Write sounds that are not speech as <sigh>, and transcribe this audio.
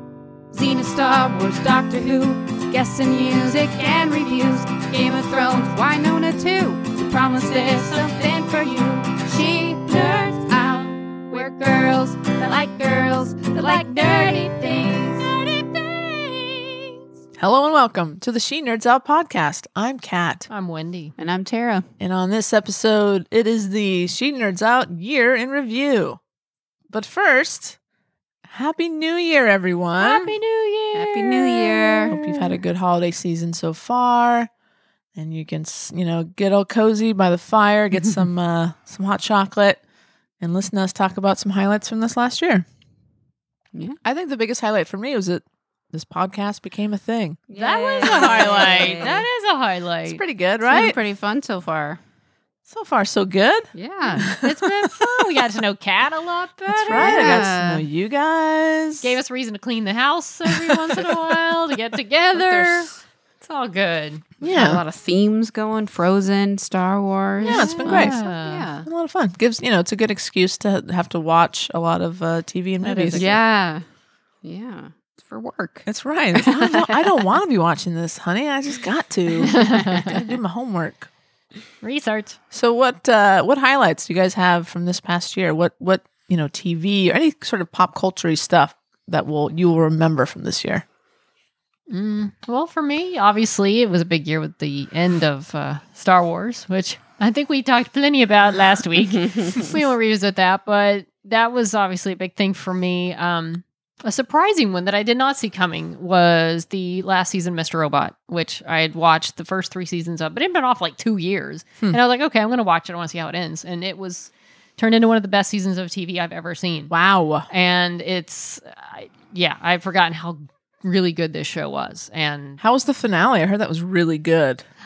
Xena, Star Wars, Doctor Who, guests and music and reviews, Game of Thrones, Winona too. We promise there's something for you. She nerds out. We're girls that like girls that like nerdy things. Nerdy things. Hello and welcome to the She Nerds Out podcast. I'm Kat. I'm Wendy. And I'm Tara. And on this episode, it is the She Nerds Out year in review. But first, Happy New Year, everyone. Happy New Year! Happy New Year. Hope you've had a good holiday season so far. And you can, s- you know, get all cozy by the fire, get some uh, some hot chocolate, and listen to us talk about some highlights from this last year. Yeah. I think the biggest highlight for me was that this podcast became a thing. That was a highlight. <laughs> That is a highlight. It's pretty good, It's been right? pretty fun so far. so far, so good. Yeah. it's <laughs> been fun. We got to know Kat a lot better. That's right. I got Yeah. to know you guys. Gave us reason to clean the house every once in a while to get together. There's- It's all good. A yeah, lot of themes going Frozen, Star Wars. Yeah, it's been great. Uh, Yeah. Yeah. a lot of fun. Gives you know, it's a good excuse to have to watch a lot of uh, TV and That movies. is a- Yeah. Yeah. It's for work. That's right. It's not- I don't, want to be watching this, honey. I just got to. Gotta do my homework. Research. So what uh, what highlights do you guys have from this past year? What what you know TV or any sort of pop culture stuff that will you will remember from this year? Mm. Well, for me, obviously, it was a big year with the end of uh, Star Wars, which I think we talked plenty about last week. we won't revisit that, but that was obviously a big thing for me. Um, a surprising one that I did not see coming was the last season, Mr. Robot, which I had watched the first three seasons of, but it had been off like two years. Hmm. And I was like, okay, I'm going to watch it. I want to see how it ends. And it was turned into one of the best seasons of TV I've ever seen Wow. and it's I yeah i've forgotten how really good this show was and How was the finale? I heard that was really good.